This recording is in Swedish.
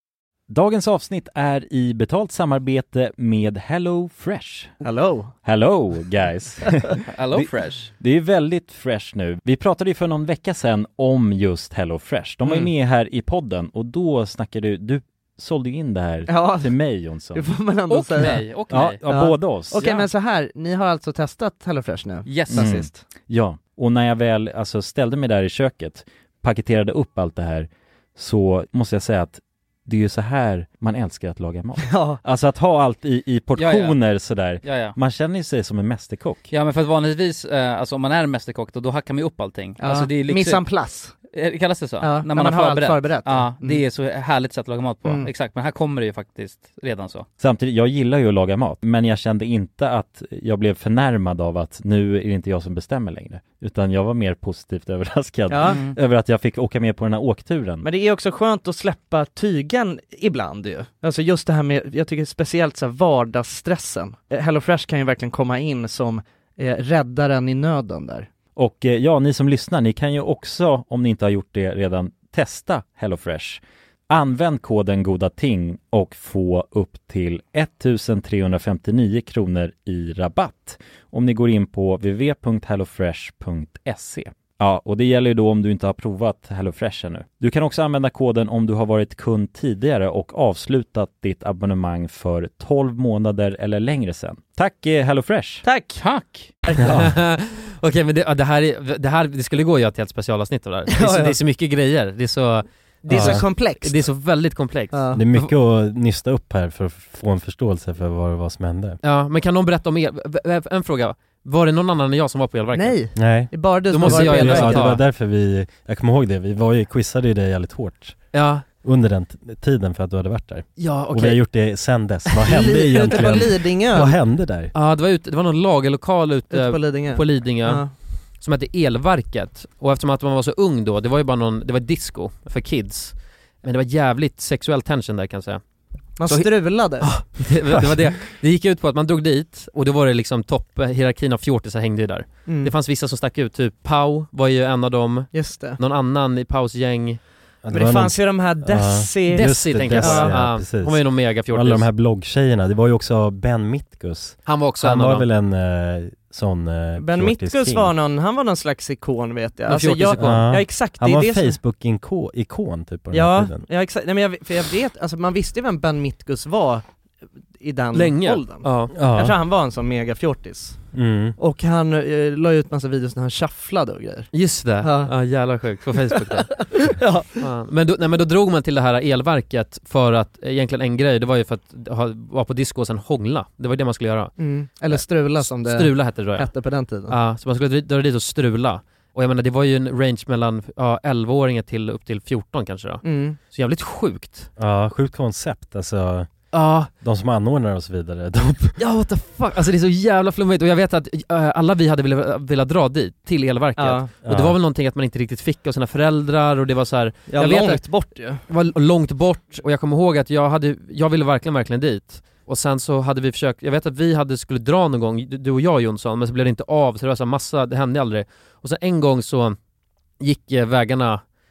Dagens avsnitt är i betalt samarbete med Hello Fresh. Hello! Hello guys! Hello Fresh. Det är väldigt fresh nu. Vi pratade ju för någon vecka sedan om just Hello Fresh. De var Mm. ju med här i podden och då snackade du, du sålde ju in det här Ja. till mig Jonsson. Det får man ändå Och säga. mig, och Ja, mig. ja, Ja. båda oss. Okej, men så här, ni har alltså testat HelloFresh nu? Yes. Mm. Sist. Ja, och när jag väl alltså, ställde mig där i köket, paketerade upp allt det här, så måste jag säga att det är ju så här man älskar att laga mat. Ja, Alltså att ha allt i, i portioner sådär. ja, ja. Man känner ju sig som en mästerkock. Ja men för att vanligtvis, eh, alltså om man är en mästerkock då, då hackar man ju upp allting. Alltså det är lyxigt. Mise en place. Eh, Kallas det så? Ja, när man har allt förberett. Ja, Mm. det är så härligt sätt att laga mat på. Mm. Exakt, men här kommer det ju faktiskt redan så. Samtidigt, jag gillar ju att laga mat, men jag kände inte att jag blev förnärmad av att nu är det inte jag som bestämmer längre. Utan jag var mer positivt överraskad Ja. över att jag fick åka med på den här åkturen. Men det är också skönt att släppa tygen ibland ju. Alltså just det här med, jag tycker speciellt så här vardagsstressen. Eh, HelloFresh kan ju verkligen komma in som eh, räddaren i nöden där. Och eh, ja, ni som lyssnar, ni kan ju också, om ni inte har gjort det redan, testa HelloFresh. Använd koden goda ting och få upp till 1359 kronor i rabatt om ni går in på www.hellofresh.se. Ja, och det gäller ju då om du inte har provat HelloFresh ännu. Du kan också använda koden om du har varit kund tidigare och avslutat ditt abonnemang för 12 månader eller längre sedan. Tack eh, HelloFresh! Tack! Tack! Okej men det, ja, det, här är, det här, det skulle gå att göra ett helt specialavsnitt av det här. Det är, så, Ja, ja. det är så mycket grejer, det är så, Det är Ja. så komplext. det är så väldigt komplext. Ja. Ja. Det är mycket att nysta upp här för att få en förståelse för vad det var som hände. men kan någon berätta om er, v- v- en fråga, var det någon annan än jag som var på elverket? Nej, Nej. det är bara du Då som måste har jag varit med. gärna Ja, det ta- var därför vi, jag kommer ihåg det, vi var ju, quizade ju dig jävligt hårt Ja, under den t- tiden för att du hade varit där. ja okej. Och vi har gjort det sen dess. Vad hände Ute på egentligen? Lidingö. Vad hände där? Ja det var, ut, det var någon lagerlokal ute Ute Eh, på Lidingö. på Lidingö Ja. som hette Elverket. Och eftersom att man var så ung då, det var ju bara någon, det var disco för kids. Men det var jävligt sexuell tension där kan jag säga. Man Så- strulade. Ah, Det, det var det. Det gick ut på att man drog dit och då var det liksom topp, hierarkin av fjortisar hängde ju där. Mm. Det fanns vissa som stack ut, typ Pau var ju en av dem, Just det. någon annan i Paus gäng, Men Men det fanns ju de Ah. här Desi... Just Desi det, tänker jag på. Desi, Ja, ja, ja. precis. hon var ju någon megafjortis. Alla de här bloggtjejerna, det var ju också Ben Mitkus. Han var också Han en av var dem. väl en eh, sån eh, Ben fjortis Mitkus king. var någon, han var någon slags ikon vet jag. Någon Alltså, jag fjortisikon. ja exakt, Han det är var det som- Facebook-ikon typ på den här Ja, tiden. ja exakt. Nej, men jag, för jag vet, alltså man visste ju vem Ben Mitkus var i den Länge. åldern. Ja. Jag tror Ja. han var en sån megafjortis. Mm. Och han eh, la ut massa videos när han shufflade och grejer. Just det, ja. Ja. jävla sjukt, på Facebook där. Ja. Fan. Men, då, nej, men då drog man till det här elverket för att, egentligen en grej, det var ju för att ha, vara på disco och sen hångla. Det var det man skulle göra. Mm. Eller strula som det Strula hette det tror jag. hette på den tiden. Ja, så man skulle dra dit och strula. Och jag menar det var ju en range mellan ja, 11-åringar till upp till 14 kanske då. Mm. Så jävligt sjukt. Ja, sjukt koncept alltså. Ja, De som anordnar och så vidare, de ja what the fuck. Alltså det är så jävla flummigt och jag vet att eh, alla vi hade velat, velat dra dit, till elverket. Ja, Och det var väl någonting att man inte riktigt fick av sina föräldrar och det var så här, Jag vet långt bort ju. det var långt bort och jag kommer ihåg att jag, hade, jag ville verkligen, verkligen dit. Och sen så hade vi försökt, jag vet att vi hade skulle dra någon gång, du och jag Jonsson, men så blev det inte av så det var så här massa, det hände aldrig. Och sen en gång så gick eh, vägarna